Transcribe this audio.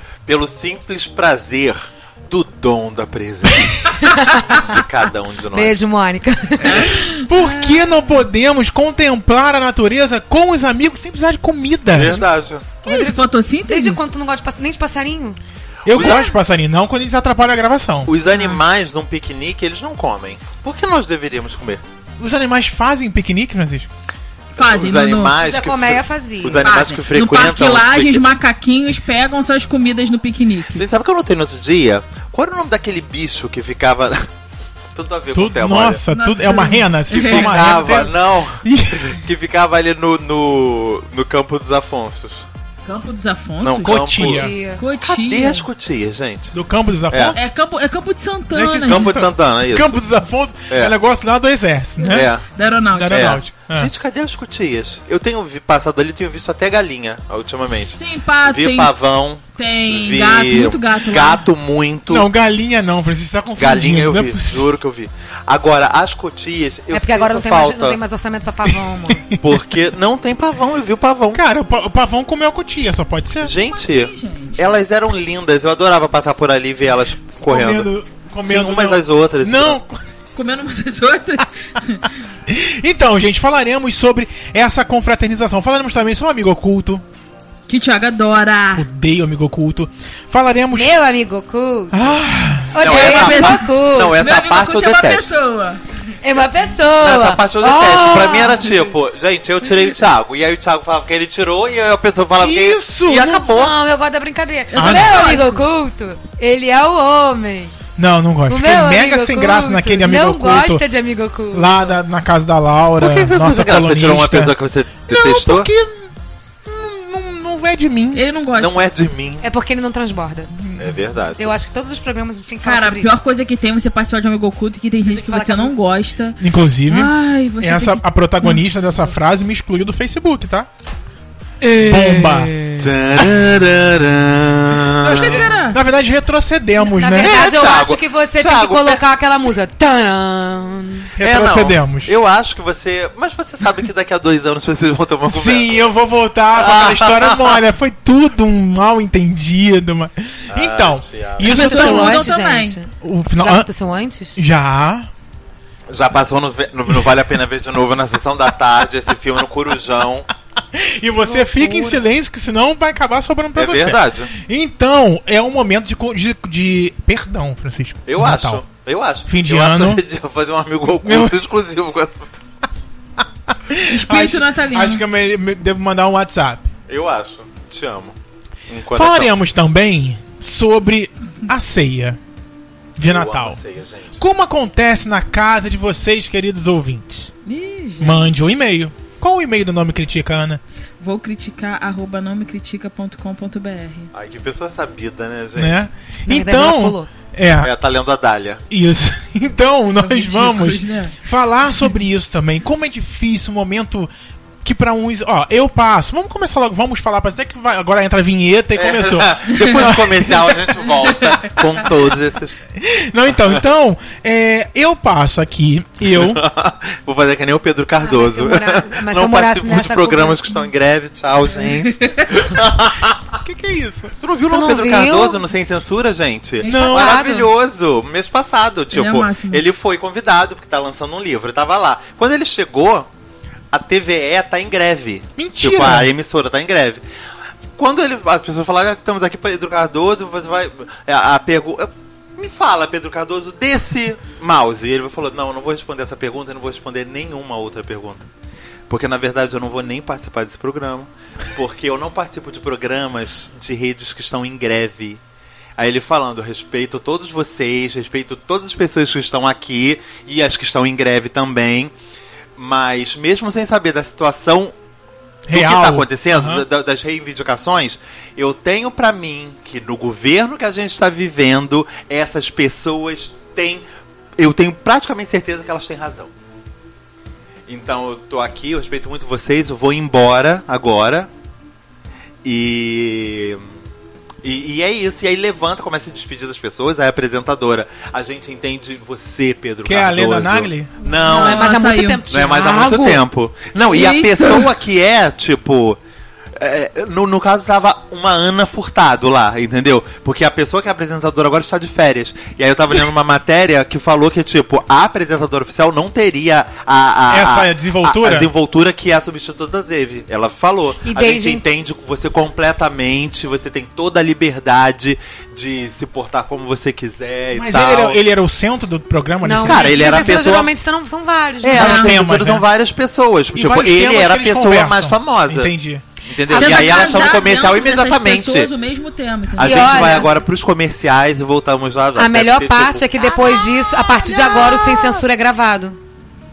Pelo simples prazer do dom da presença de cada um de nós. Beijo, Mônica. Por Ah. que não podemos contemplar a natureza com os amigos sem precisar de comida? Verdade. Que isso, fotossíntese? Desde quando tu não gosta de pass- nem de passarinho? Eu gosto de passarinho, não quando eles atrapalham a gravação. Os animais num piquenique, eles não comem. Por que nós deveríamos comer? Os animais fazem piquenique, Francisco? Fazem, os Manu. animais Zé que fre- Colmeia fazia. Os animais Fazem. que No parque frequentam os Lages, piqueniques. macaquinhos pegam suas comidas no piquenique. Gente, sabe o que eu notei no outro dia? Qual era o nome daquele bicho que ficava. Tudo a ver com o Tudo, tema. olha. nossa, Não, tudo, é uma rena. Se for uma rena, Ficava, tem- não. Ih, Que ficava ali no, no, no campo dos Afonsos. Campo dos Afonso? Não, Cotia. Ah. Cotia. Tia. Cadê as cotias, gente? do Campo dos Afonso? É campo, é campo de Santana, Gente, gente, Campo de Santana, isso. Campo dos Afonso é, É. negócio lá do exército, né? É. da aeronáutica. Da é. Aeronáutica. Ah. Gente, cadê as cotias? Eu tenho vi- passado ali, tenho visto até galinha ultimamente. Tem pato, Vi tem, pavão, tem vi gato, muito gato. lá. gato muito. Não, galinha não, Francisco, tá confundindo. Galinha eu não é vi, possível. juro que eu vi. Agora, as cotias, eu é porque agora não sinto tem, mais, falta. não tem mais orçamento pra um pavão, amor. Porque não tem pavão, eu vi o pavão. Cara, o, pa- o pavão comeu a cotia, só pode ser. Gente, assim, gente? elas eram lindas, eu adorava passar por ali e ver elas correndo. Comendo, comendo Sim, umas não. às outras. Não. Comendo umas das outras. Então, gente, falaremos sobre essa confraternização. Falaremos também sobre o amigo oculto. que o Thiago adora. Odeio amigo oculto. Falaremos. Meu amigo cu. Ah, Odeio essa- amigo cu. Não, essa Meu amigo parte eu Cuca é uma detesto. pessoa. É uma pessoa. Nessa parte eu detesto. Ah! Pra mim era tipo, gente, eu tirei o Thiago. E aí o Thiago falava que ele tirou, e aí a pessoa falava que. Isso, E não- acabou. Oh. Não, eu gosto da brincadeira. Ah, o meu não. amigo oculto, ele é o homem. Não, não gosto. O Fiquei meu mega amigo sem graça oculto naquele amigo não oculto. gosta de amigo oculto. Lá da- na casa da Laura. Por que, que você nossa fez graça? Você tirou uma colunista. pessoa que você Não, detestou? porque hum, não, não é de mim. Ele não gosta. Não é de mim. É porque ele não transborda. É verdade. Eu acho que todos os programas a gente tem que falar Cara, a sobre pior isso. coisa que tem é você participar de um amigo oculto e que tem gente que fala você que- é não gosta. Inclusive, Ai, você essa, tem que- a protagonista Nossa. dessa frase me excluiu do Facebook, tá? Bomba! Por que será? Na verdade, retrocedemos, Na né? verdade, eu Thiago, acho que você tem que Thiago, colocar aquela música. Tcharam. É, não. Retrocedemos. Eu acho que você. Mas você sabe que daqui a dois anos vocês vão ter uma conversa. Sim, eu vou voltar com aquela história. Mas, Olha, foi tudo um mal entendido. Mas... Ah, então, Thiago. isso pessoas foi mudam lá- mudam também. o final. ah, né? Já tá Já, aconteceu antes? Já passou no, ve- no- no Vale a Pena Ver de novo na sessão da tarde esse filme no Corujão. E você fica em silêncio, que senão vai acabar sobrando pra É você. verdade. Então, é um momento de, co- de, de- Perdão, Francisco. Eu Natal. acho. Eu acho. Fim de eu ano. Acho que eu devia fazer um amigo oculto Meu- exclusivo com essa. Espírito acho, natalino. Acho que eu me- me- devo mandar um WhatsApp. Eu acho. Te amo. Um coração. Falaremos também sobre a ceia de Eu amo Natal. ceia, gente. Como acontece na casa de vocês, queridos ouvintes? Ih, gente. Mande um e-mail. Qual o e-mail do nome critica, Ana? Vou criticar, arroba nomecritica.com.br. Ai, que pessoa sabida, né, gente? Né? Na verdade, ela Então, pulou. é É, tá lendo a Dália. isso. Então, São nós ridículos, vamos né? falar sobre isso também. Como é difícil o momento que pra uns, ó, eu passo. Vamos começar logo, vamos falar, parece até que vai, agora entra a vinheta e É. começou. Depois do comercial a gente volta com todos esses. Não, então, então, é, eu passo aqui, eu Vou fazer que nem o Pedro Cardoso. Ah, mas se eu morasse- mas se eu não morasse participo de nessa programas cultura- que estão em greve. Tchau, gente. O que, que é isso? Tu não viu Tu o não Pedro viu? Cardoso no Sem Censura, gente? Mês Não. passado. Maravilhoso. Mês passado, tipo, é o máximo. ele foi convidado porque tá lançando um livro, tava lá. Quando ele chegou, a TVE tá em greve. Mentira. Tipo, a emissora tá em greve. Quando ele, as pessoas falaram, "Ah, estamos aqui para Pedro Cardoso, você vai é, a pergunta me fala, Pedro Cardoso, desse mouse. E ele falou: Não, eu não vou responder essa pergunta, eu não vou responder nenhuma outra pergunta. Porque na verdade eu não vou nem participar desse programa. Porque eu não participo de programas de redes que estão em greve. Aí ele falando, respeito todos vocês, respeito todas as pessoas que estão aqui e as que estão em greve também. Mas mesmo sem saber da situação do que Real. está acontecendo, Aham. da- das reivindicações, eu tenho pra mim que no governo que a gente está vivendo, essas pessoas têm. Eu tenho praticamente certeza que elas têm razão. Então eu tô aqui, eu respeito muito vocês, eu vou embora agora. E. E, e é isso, e aí levanta, começa a despedir das pessoas, aí a apresentadora. A gente entende você, Pedro Que é a Lena Cardoso." Nagli? Não, Não, é Mas há Ela muito saiu. tempo. não é mais há muito Thiago. tempo. Não, e a Eita. pessoa que é, tipo. é, no, no caso, tava uma Ana Furtado lá, entendeu? Porque a pessoa que é apresentadora agora está de férias. E aí eu tava lendo uma matéria que falou que, tipo, a apresentadora oficial não teria a. a- Essa a- desenvoltura? A, a desenvoltura que é a substituta teve. Ela falou. E a desde- gente entende você completamente, você tem toda a liberdade de se portar como você quiser e Mas tal. ele era, ele era o centro do programa? Não, Alexandre? Cara, ele mas era a esses dois pessoa- Geralmente são, são vários. É, né? Vários elas têm temas, temas, né? são várias pessoas. E tipo, vários ele temas era a que eles pessoa conversam. mais famosa. Entendi. Entendeu? Tenta E aí ela casar chama o comercial dentro dessas imediatamente. pessoas ao mesmo tempo. entendeu? A E gente vai olha- agora pros comerciais e voltamos lá já. A Deve melhor ter, parte tipo, é que depois disso, a partir de agora, o Sem Censura é gravado.